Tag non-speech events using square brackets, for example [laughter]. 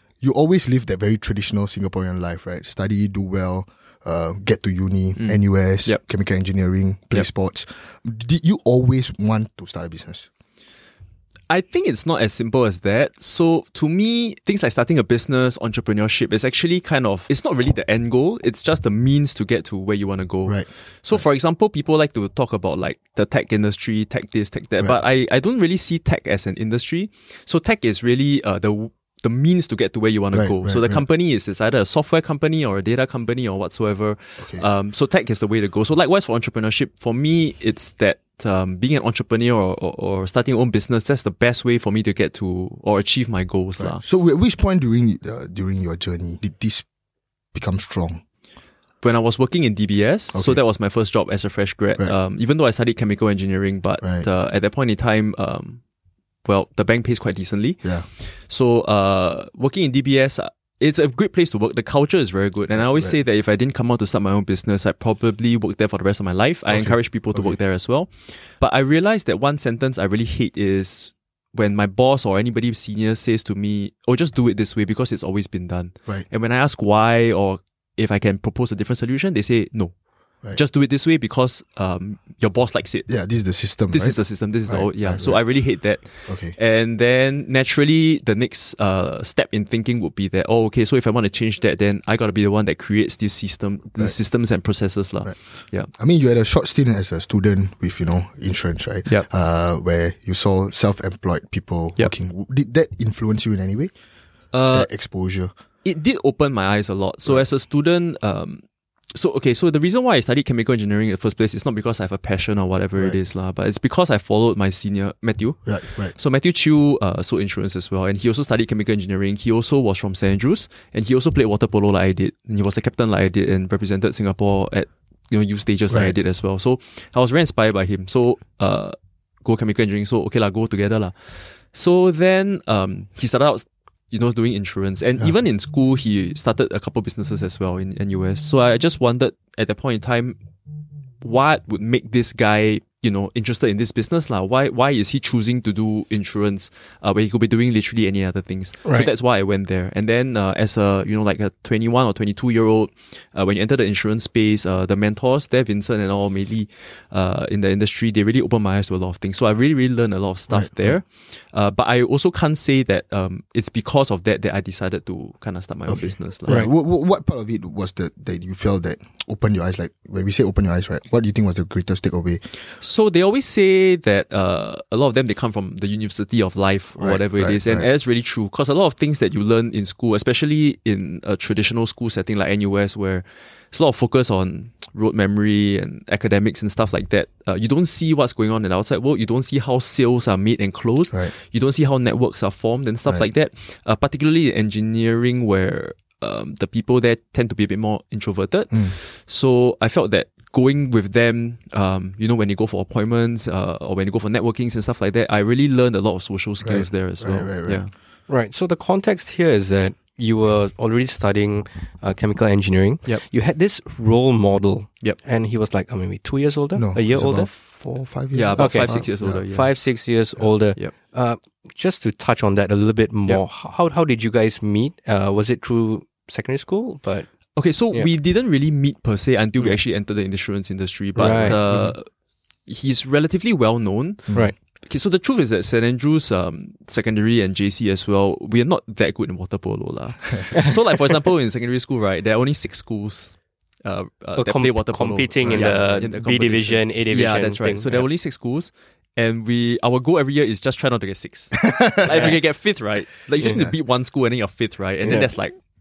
you always live that very traditional Singaporean life, right? Study, do well, uh, get to uni, NUS, Mm. Yep. chemical engineering, play Yep. sports. Did you always want to start a business? I think it's not as simple as that. So to me, things like starting a business, entrepreneurship is actually kind of it's not really the end goal. It's just the means to get to where you want to go. Right. So for example, people like to talk about like the tech industry, tech this, tech that, but I, I don't really see tech as an industry. So tech is really uh, the the means to get to where you want Right, to go. right, so the right. company is it's either a software company or a data company or whatsoever. Um, so tech is the way to go. So likewise for entrepreneurship, for me, it's that um, being an entrepreneur or, or, or starting your own business, that's the best way for me to get to or achieve my goals. lah. So at which point during uh, during your journey did this become strong? When I was working in DBS, so Okay. that was my first job as a fresh grad, Right. um, even though I studied chemical engineering, but Right. uh, at that point in time, um, well, the bank pays quite decently. Yeah. So uh, working in DBS, uh, it's a great place to work. The culture is very good, and I always Right. say that if I didn't come out to start my own business, I probably work there for the rest of my life. I Okay. encourage people to Okay. work there as well. But I realized that one sentence I really hate is when my boss or anybody senior says to me, "Oh, just do it this way because it's always been done." Right. And when I ask why or if I can propose a different solution, they say no. Right. Just do it this way because um, your boss likes it. Yeah, this is the system. This right? is the system. This is the Right, old, yeah. right, so I really hate that. Okay. And then naturally, the next uh, step in thinking would be that oh, okay, so if I want to change that, then I gotta be the one that creates this system, the systems and processes, lah. Right. Yeah, I mean, you had a short stint as a student with you know insurance, right? Yep. Uh, where you saw self-employed people Yep. working. W- Did that influence you in any way? Uh, that exposure. it did open my eyes a lot. So as a student, um, so okay, so the reason why I studied chemical engineering in the first place is not because I have a passion or whatever it Right. is, lah, but it's because I followed my senior Matthew. Right. Right. So Matthew Chew uh, sold insurance as well, and he also studied chemical engineering. He also was from St Andrews, and he also played water polo like I did, and he was the captain like I did, and represented Singapore at you know youth stages like I Right. did as well. So I was very inspired by him. So uh, go chemical engineering. So okay lah, go together lah. So then um, he started out, you know, doing insurance, and even in school he started a couple businesses as well in NUS. So I just wondered at that point in time, what would make this guy you know interested in this business lah? Why why is he choosing to do insurance uh, where he could be doing literally any other things? So Right. that's why I went there. And then uh, as a you know like a twenty one or twenty two year old, uh, when you enter the insurance space, uh, the mentors there, Vincent and all, mainly uh, in the industry, they really opened my eyes to a lot of things. So I really really learned a lot of stuff there. Uh, but I also can't say that um, it's because of that that I decided to kind of start my own business. lah. Right. What, what part of it was that that you felt that opened your eyes? Like when we say open your eyes, right? What do you think was the greatest takeaway? So they always say that uh, a lot of them they come from the university of life or Right, whatever right, it is, and right. that's really true. Because a lot of things that you learn in school, especially in a traditional school setting like NUS, where it's a lot of focus on rote memory and academics and stuff like that, uh, you don't see what's going on in the outside world. You don't see how sales are made and closed. Right. You don't see how networks are formed and stuff like that. Uh, particularly in engineering, where um, the people there tend to be a bit more introverted. Mm. So I felt that going with them, um, you know, when you go for appointments uh, or when you go for networkings and stuff like that, I really learned a lot of social skills there as well. right, right, right. Yeah. Right. So the context here is that you were already studying uh, chemical engineering. Yep. You had this role model. Yep. And he was like, oh, maybe two years older, No, a year it's about older, four, five years. Yeah, about older. five, six years older. Yeah. five, six years older. Yep. Uh, just to touch on that a little bit more, h- how how did you guys meet? Uh, was it through secondary school? But Okay, so Yeah. we didn't really meet per se until we Mm. actually entered the insurance industry, but Right. Hmm. uh, he's relatively well known. right. Okay, so the truth is that St. Andrews um, Secondary and JC as well, we are not that good in water polo. [laughs] lah. so, like, for example, in secondary school, right, there are only six schools uh, uh, Oh, that com- play water polo. competing in, Yeah, the in B competition. division, A division. Yeah, that's right. thing. So there are Yeah. only six schools, and we our goal every year is just try not to get [laughs] six. like if you can get fifth, right? Like you just need to beat one school and then you're fifth, right? And then Yeah. that's like